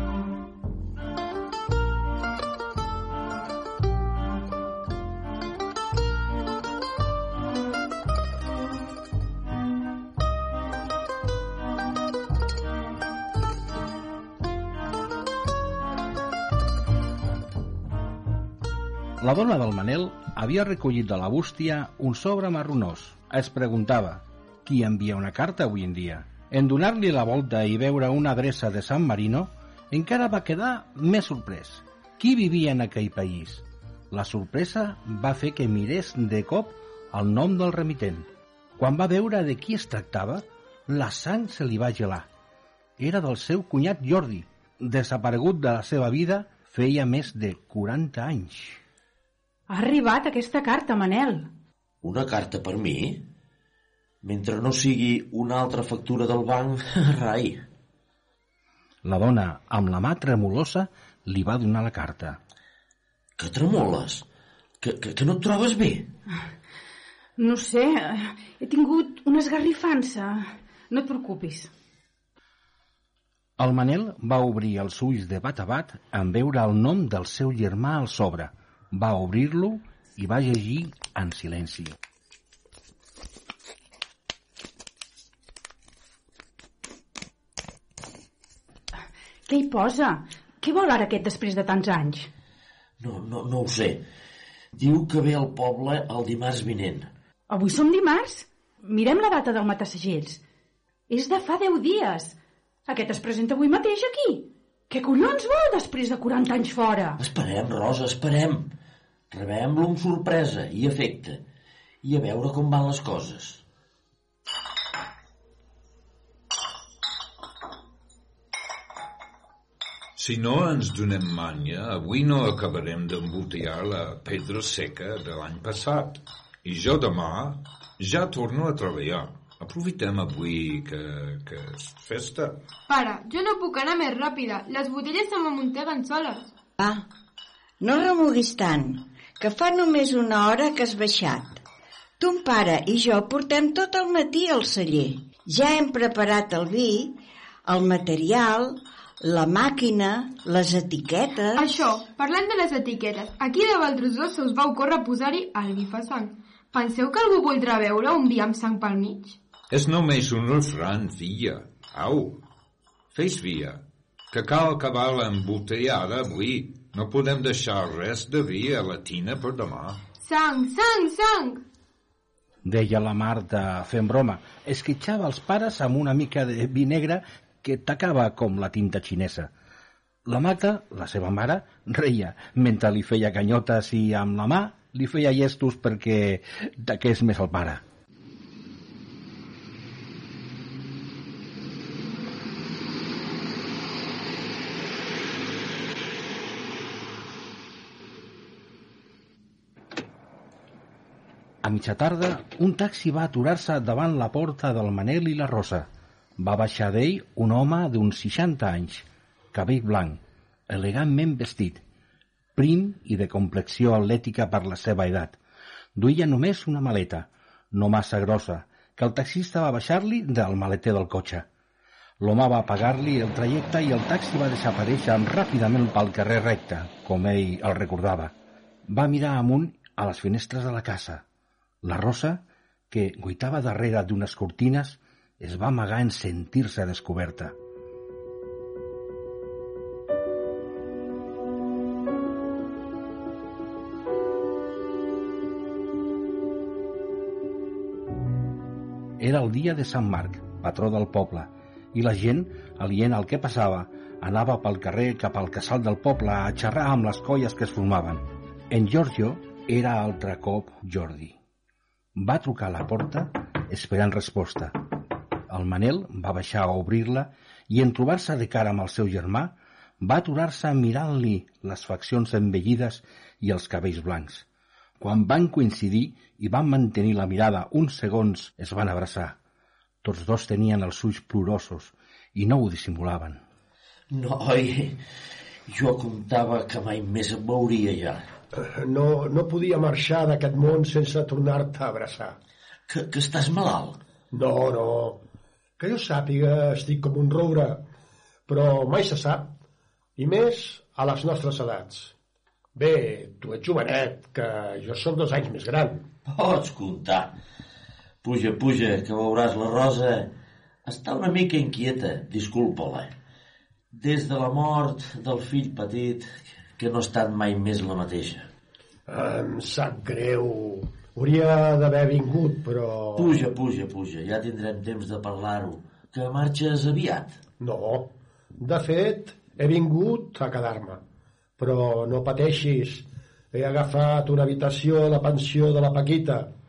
La dona del Manel havia recollit de la bústia un sobre marronós. Es preguntava qui envia una carta avui en dia. En donar-li la volta i veure una adreça de San Marino, encara va quedar més sorprès. Qui vivia en aquell país? La sorpresa va fer que mirés de cop el nom del remitent. Quan va veure de qui es tractava, la sang se li va gelar. Era del seu cunyat Jordi, desaparegut de la seva vida feia més de 40 anys. Ha arribat aquesta carta, Manel. Una carta per mi? Mentre no sigui una altra factura del banc, rai. La dona, amb la mà tremolosa, li va donar la carta. Que tremoles? Que, que, que no et trobes bé? No sé, he tingut una esgarrifança. No et preocupis. El Manel va obrir els ulls de bat a bat en veure el nom del seu germà al sobre. Va obrir-lo i va llegir en silenci. Què hi posa? Què vol ara aquest després de tants anys? No, no, no ho sé. Diu que ve al poble el dimarts vinent. Avui som dimarts? Mirem la data del matasegells. És de fa 10 dies. Aquest es presenta avui mateix aquí. Què collons vol després de 40 anys fora? Esperem, Rosa, esperem. Rebem-lo amb sorpresa i afecte. I a veure com van les coses. Si no ens donem manya, avui no acabarem d'embotellar la pedra seca de l'any passat. I jo demà ja torno a treballar. Aprofitem avui que, que és festa. Pare, jo no puc anar més ràpida. Les botelles se m'amunteguen soles. Va, no remuguis tant, que fa només una hora que has baixat. Ton pare i jo portem tot el matí al celler. Ja hem preparat el vi, el material, la màquina, les etiquetes... Això, parlant de les etiquetes, aquí de vosaltres dos se us va ocórrer posar-hi el vi fa sang. Penseu que algú voldrà veure un vi amb sang pel mig? És només un refran, filla. Au, fes via, que cal acabar l'embotellada avui. No podem deixar res de vi a la tina per demà. Sang, sang, sang! deia la Marta fent broma. Esquitxava els pares amb una mica de vi negre que tacava com la tinta xinesa. La Magda, la seva mare, reia mentre li feia canyotes i amb la mà li feia llestos perquè taqués més el pare. Mitja tarda, un taxi va aturar-se davant la porta del Manel i la Rosa. Va baixar d'ell un home d'uns 60 anys, cabell blanc, elegantment vestit, prim i de complexió atlètica per la seva edat. Duia només una maleta, no massa grossa, que el taxista va baixar-li del maleter del cotxe. L'home va pagar-li el trajecte i el taxi va desaparèixer ràpidament pel carrer recte, com ell el recordava. Va mirar amunt a les finestres de la casa. La Rosa, que guitava darrere d'unes cortines, es va amagar en sentir-se descoberta. Era el dia de Sant Marc, patró del poble, i la gent, alient al que passava, anava pel carrer cap al casal del poble a xerrar amb les colles que es formaven. En Giorgio era altre cop Jordi. Va trucar a la porta esperant resposta. El Manel va baixar a obrir-la i en trobar-se de cara amb el seu germà va aturar-se mirant-li les faccions envellides i els cabells blancs. Quan van coincidir i van mantenir la mirada uns segons es van abraçar. Tots dos tenien els ulls plorosos i no ho dissimulaven. Noi, jo comptava que mai més em veuria ja. No, no podia marxar d'aquest món sense tornar-te a abraçar. Que, que estàs malalt? No, no. Que jo sàpiga, estic com un roure, però mai se sap. I més a les nostres edats. Bé, tu ets jovenet, que jo sóc dos anys més gran. Pots comptar. Puja, puja, que veuràs la Rosa. Està una mica inquieta, disculpa-la. Des de la mort del fill petit, que no ha estat mai més la mateixa. Em sap greu. Hauria d'haver vingut, però... Puja, puja, puja, ja tindrem temps de parlar-ho. Que marxes aviat? No. De fet, he vingut a quedar-me. Però no pateixis. He agafat una habitació a la pensió de la Paquita.